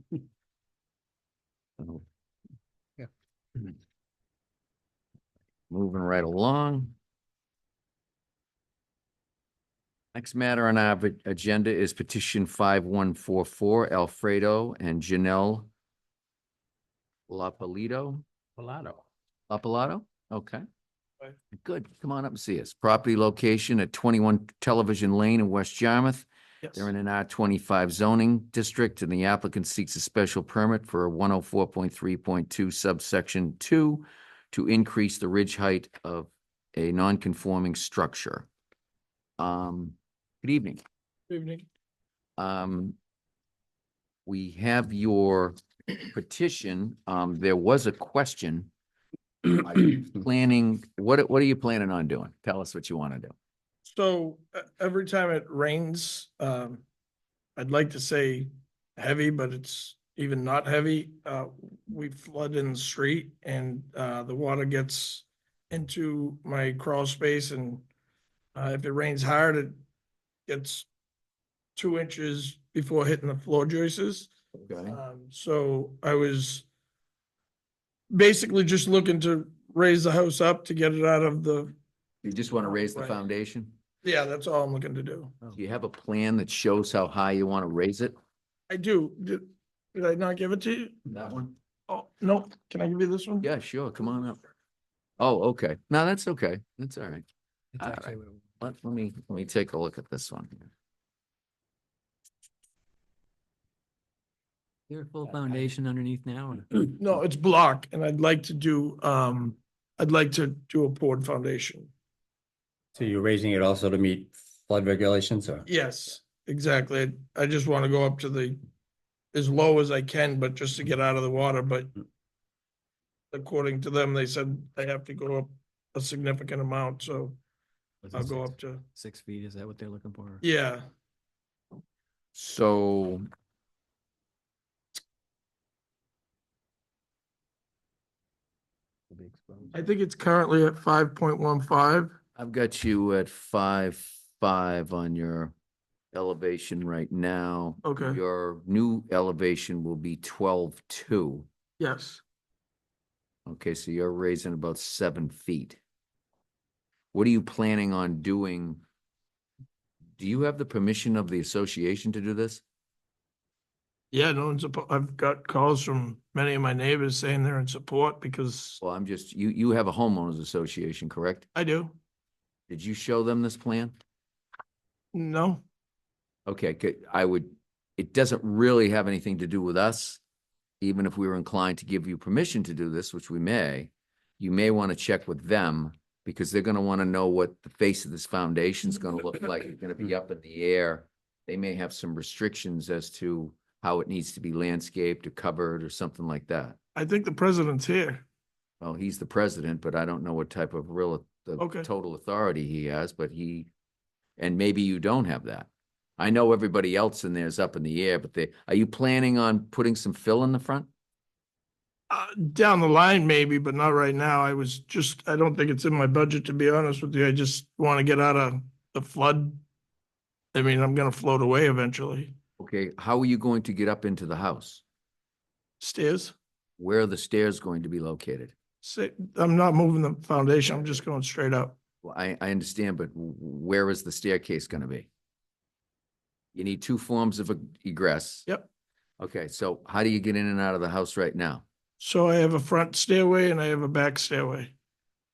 Uh-huh. Yeah. Moving right along. Next matter on our v- agenda is petition five one four four Alfredo and Janelle Lapalito. Palato. Lapalato? Okay. Right. Good. Come on up and see us. Property location at twenty-one Television Lane in West Yarmouth. Yes. They're in an R twenty-five zoning district and the applicant seeks a special permit for a one oh four point three point two subsection two to increase the ridge height of a non-conforming structure. Um, good evening. Evening. Um, we have your petition. Um, there was a question. Are you Planning, what, what are you planning on doing? Tell us what you want to do. So e- every time it rains, um, I'd like to say heavy, but it's even not heavy. Uh, we flood in the street and, uh, the water gets into my crawl space and, uh, if it rains hard, it gets two inches before hitting the floor joists. Um, so I was basically just looking to raise the house up to get it out of the, You just want to raise the Right. foundation? yeah, that's all I'm looking to do. Do you have a plan that shows how high you want to raise it? I do. Did, did I not give it to you? That one? Oh, no, can I give you this one? Yeah, sure. Come on up. Oh, okay. No, that's okay. That's all right. All right. Let, let me, let me take a look at this one. Your full foundation underneath now, or- No, it's block and I'd like to do, um, I'd like to do a poured foundation. So you're raising it also to meet flood regulations or? Yes, exactly. I just want to go up to the, as low as I can, but just to get out of the water, but according to them, they said I have to go up a significant amount, so was it I'll go six- up to, Six feet, is that what they're looking for? yeah. So. I think it's currently at five point one five. I've got you at five, five on your elevation right now. Okay. Your new elevation will be twelve, two. Yes, Okay, so you're raising about seven feet. What are you planning on doing? Do you have the permission of the association to do this? yeah, no one's, oppo- I've got calls from many of my neighbors saying they're in support because Well, I'm just, you, you have a homeowners association, correct? I do. Did you show them this plan? No, Okay, good. I would, it doesn't really have anything to do with us. Even if we were inclined to give you permission to do this, which we may, you may want to check with them because they're going to want to know what the face of this foundation is going to look like. It's going to be up in the air. They may have some restrictions as to how it needs to be landscaped or covered or something like that. I think the president's here. Well, he's the president, but I don't know what type of real, the Okay. total authority he has, but he, and maybe you don't have that. I know everybody else in there is up in the air, but they, are you planning on putting some fill in the front? Uh, down the line maybe, but not right now. I was just, I don't think it's in my budget, to be honest with you. I just want to get out of the flood. I mean, I'm gonna float away eventually. Okay, how are you going to get up into the house? Stairs, Where are the stairs going to be located? say, I'm not moving the foundation. I'm just going straight up. Well, I, I understand, but w- where is the staircase gonna be? You need two forms of eg- egress. Yep. Okay, so how do you get in and out of the house right now? So I have a front stairway and I have a back stairway,